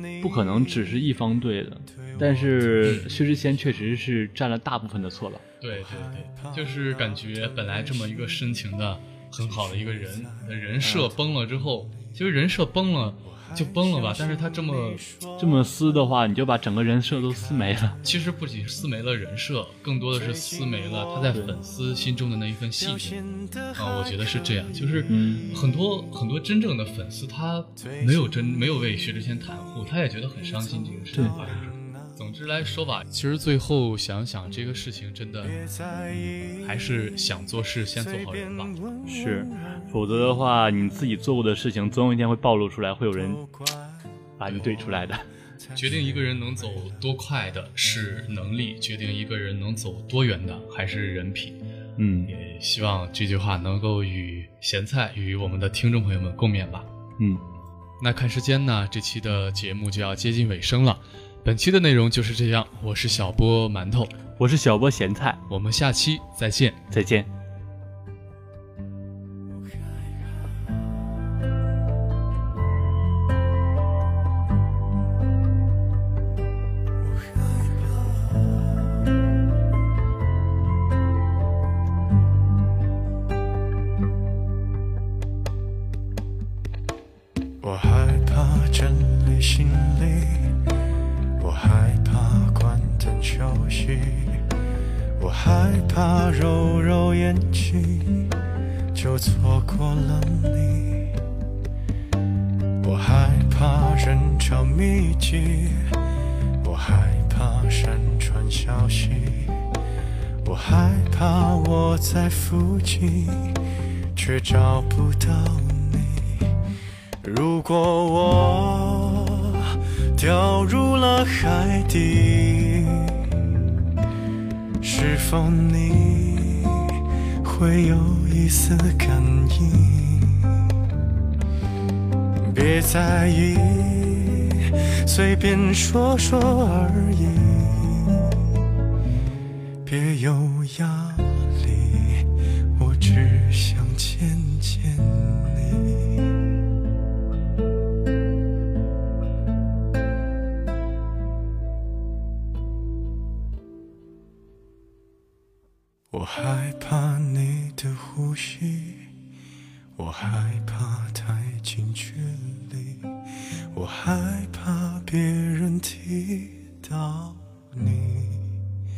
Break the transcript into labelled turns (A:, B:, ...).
A: 不可能只是一方对的。但是薛之谦确实是占了大部分的错了？
B: 对对对，就是感觉本来这么一个深情的很好的一个人，人设崩了之后，其实人设崩了就崩了吧。但是他这么
A: 这么撕的话，你就把整个人设都撕没了。
B: 其实不仅撕没了人设，更多的是撕没了他在粉丝心中的那一份信任啊！我觉得是这样，就是
A: 嗯
B: 很多很多真正的粉丝，他没有真没有为薛之谦袒护，他也觉得很伤心这个事情发生。总之来说吧，其实最后想想这个事情，真的还是想做事先做好人吧。
A: 是，否则的话，你自己做过的事情，总有一天会暴露出来，会有人把你怼出来的。
B: 决定一个人能走多快的是能力，决定一个人能走多远的还是人品。
A: 嗯
B: 也希望这句话能够与咸菜与我们的听众朋友们共勉吧。
A: 嗯，
B: 那看时间呢，这期的节目就要接近尾声了。本期的内容就是这样，我是小波馒头，
A: 我是小波咸菜，
B: 我们下期再见。
A: 再见。
C: 就错过了你，我害怕人潮密集，我害怕山川消息，我害怕我在附近却找不到你。如果我掉入了海底，是否你会有一丝感应？别在意，随便说说而已，别有压力，我只想见见你。我害怕你的呼吸，我害怕太近距离，我害怕别人提到你。